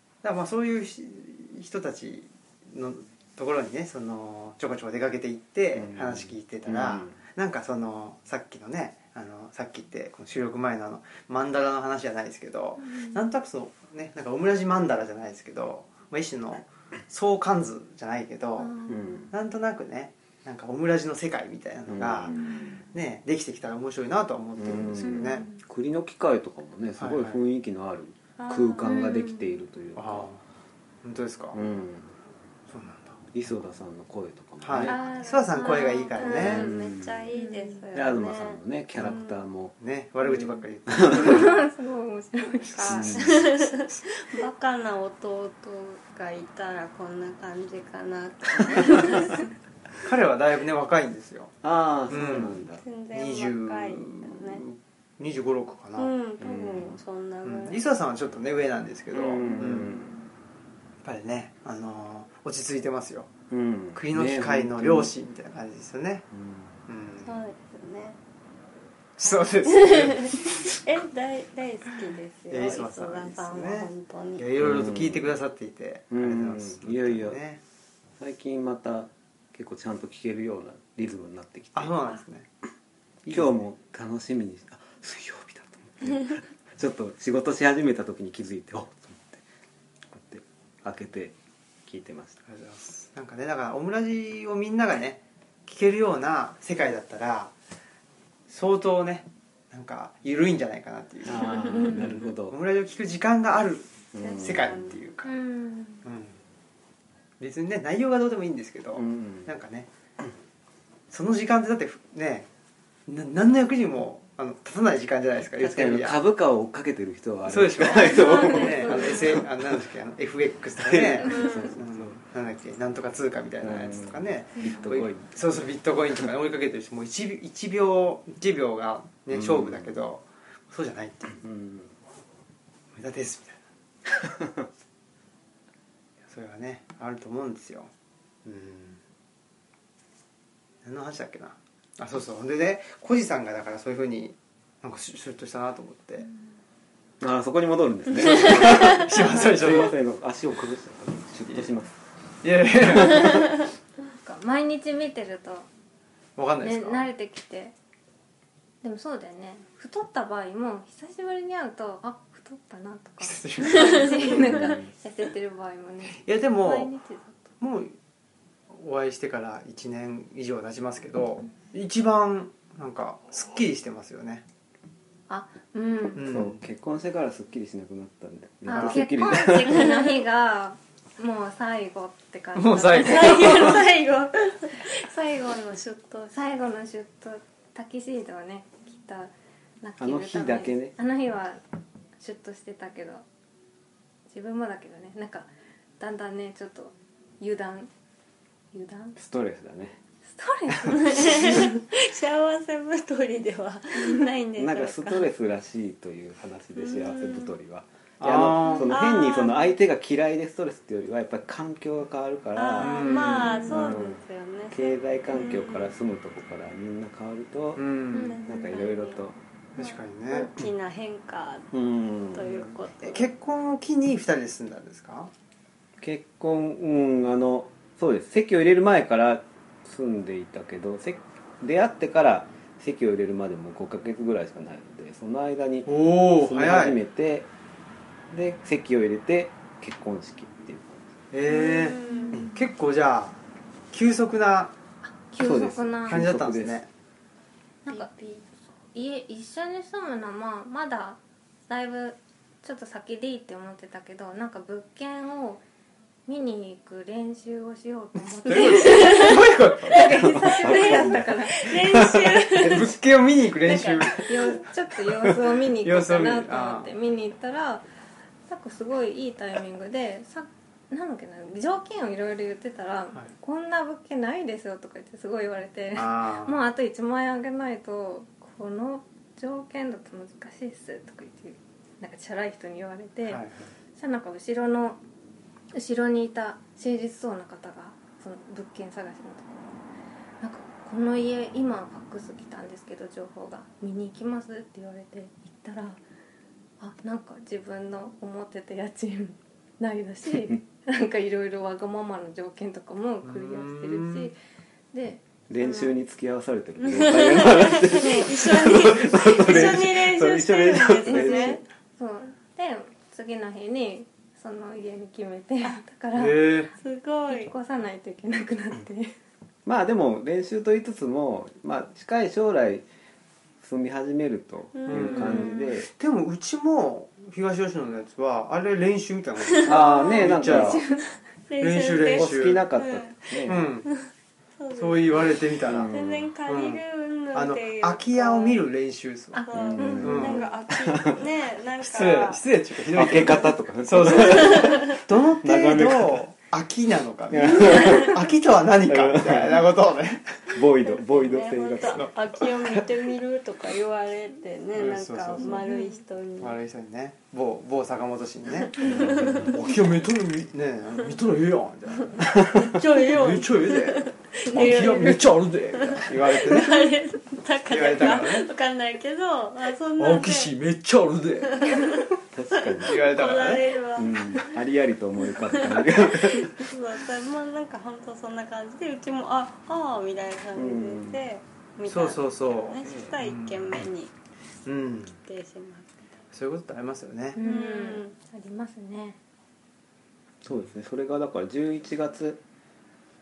だからまあそういうひ人たちのところにねそのちょこちょこ出かけていってうん話聞いてたら、うんなんかそのさっきのねあのさっきってこの収録前のあのマンダラの話じゃないですけど、なんとなくそのねなんかオムラジマンダラじゃないですけど、まあ、一種の相関図じゃないけど、うんなんとなくねなんかオムラジの世界みたいなのが、うんねできてきたら面白いなとは思ってるんですけどね、栗の機械とかもねすごい雰囲気のある空間ができているというああか、本当ですか、うん、そうなんだ磯田さんの声とかもね、はい諏諏訪さん声がいいからねうん、めっちゃいいですよねで東さんのねキャラクターも、ね悪口ばっかり言ってすごい面白いか バカな弟がいたらこんな感じかなって彼はだいぶね若いんですよああそうなんだ、全然20若いよね2 5六6かうな、うんん多分そんなぐらい、リサさんはちょっとね上なんですけど、うんうんやっぱりね、あのー落ち着いてますようん国の機械の漁、師みたいな感じですよねねうんそうそうです ねですよねえ大大好きですよいや磯磯田田ささんんはいいですねは本当にいやいろいろと聞いてくださっていて、うんありがとうございます、うんいやいやね、最近また結構ちゃんと聴けるようなリズムになってきてあそうなんですね今日も楽しみにあ水曜日だと思って ちょっと仕事し始めた時に気づいておっと思ってこうやって開けて聞いてましたありがとうございますなんかねだからオムラジをみんながね聞けるような世界だったら相当ねなんか緩いんじゃないかなっていうああなるほオど、ムラジを聞く時間があるうん世界っていうか、うんうん別にね内容がどうでもいいんですけど、うんなんかねその時間ってだってふねな何の役にもあの立たない時間じゃないですか言っ確かてみにりゃ株価を追っかけてる人はあれそうでしょないと思うね、あの SA あのなんだっけあの FX とかね、うんなんだっけなんとか通貨みたいなやつとかね、ビットコインそうそうビットコインとかね追いかけてるしもう 1, 1秒1秒が、ね、うん勝負だけど、そうじゃないっていううん無駄ですみたいな それはねあると思うんですようん何の話だっけなあそうそうほんでね小路さんがだからそういうふうになんかシュシュッとしたなと思って、ああそこに戻るんですねしましたでしすょいません足を崩したシュッとします いやいやいやなんか毎日見てると、わ かんないでね、すか、慣れてきてでもそうだよね太った場合も久しぶりに会うとあ太ったなと か久しぶりになんか痩せてる場合もねいやで毎も日だもうお会いしてから1年以上経ちますけど一番なんかすっきりしてますよねあうん、うんそう結婚してからすっきりしなくなったんでやっあとすっき結り婚式の日がもう最後って感じだもう最後 最後最後最後の出頭最後の出頭タキシードをね着たラッキーのためにあの日だけねあの日はシュッとしてたけど自分もだけどねなんかだんだんねちょっと油断油断ストレスだねストレス幸せ太りではないんでしょうなかんかストレスらしいという話で幸せ太りは。いやああーのその変にその相手が嫌いでストレスっていうよりはやっぱり環境が変わるからあーまあそうですよね、経済環境から住むとこからみんな変わると うん、んなんかいろいろと確かにね大きな変化うんということえ結婚を機に2人で住んだんですか結婚うんあのそうです籍を入れる前から住んでいたけど籍出会ってから籍を入れるまでも5ヶ月ぐらいしかないのでその間にお住み始めてで籍を入れて結婚式っていうえうんー、結構じゃあ急速な急そうです速な感じだったんですねなんか家一緒に住むのはまだだいぶちょっと先でいいって思ってたけどなんか物件を見に行く練習をしようと思ってどういうこと久しぶりだったから練習えを見に行く練習 なんかよちょっと様子を見に行こう様子かなと思ってを見るあー見に行ったらなんかすごいいいタイミングでさなんだっけな条件をいろいろ言ってたら、こんな物件ないですよ」とか言ってすごい言われてあーもうあと1万円あげないとこの条件だと難しいっすとか言ってなんかチャラい人に言われて、はいはいそしたらなんか後ろの後ろにいた誠実そうな方がその物件探しのところになんかこの家今ファックス来たんですけど情報が見に行きますって言われて行ったらあなんか自分の思ってた家賃 ないだし なんかいろいろわがままの条件とかもクリアしてうるーんしで練習に付き合わされてる 状態が一緒に一緒に練習してるんですそう一緒に練習ねそうで次の日にその家に決めてだから引っへえすごい越さないといけなくなって。まあでも練習と言いつつも、まあ、近い将来住み始めるという感じで、でもうちも東吉野のやつはあれ練習みたいなもんですよああねなんか練習で練お習好きなかったうんですね、うんそうですそう言われてみたら、うん全然借りる云あ々っのていう空き家を見る練習ですわあそううんなんか空きねなんか失礼失礼っていうかひどい開けけど方とかねそうそうどの眺程め度方空きなのかみたいな 空きとは何かみたいなことをねボイドボイドね性本が当空きを見てみるとか言われてねうんなんそうそかうそう丸い人に悪い人にね某某坂本氏に ね「空き家見とるみね見とるええやん」みたいなちょい「よめっちゃええ で空き家めっちゃあるで」みたいな言われてねあれだか言われらたかからねわかんないけどあそんなん青で木氏めっちゃあるで確かに、言われ怒たかららねれるわうん、ありありと思い浮かぶ感じがそうだまあなんか本当そんな感じでうちもあああみたいな感じで見たそうそうそうねそしたら一軒目にうん来てしまっそういうことってありますよねうたん、ありますね。 そうですねそれがだから11月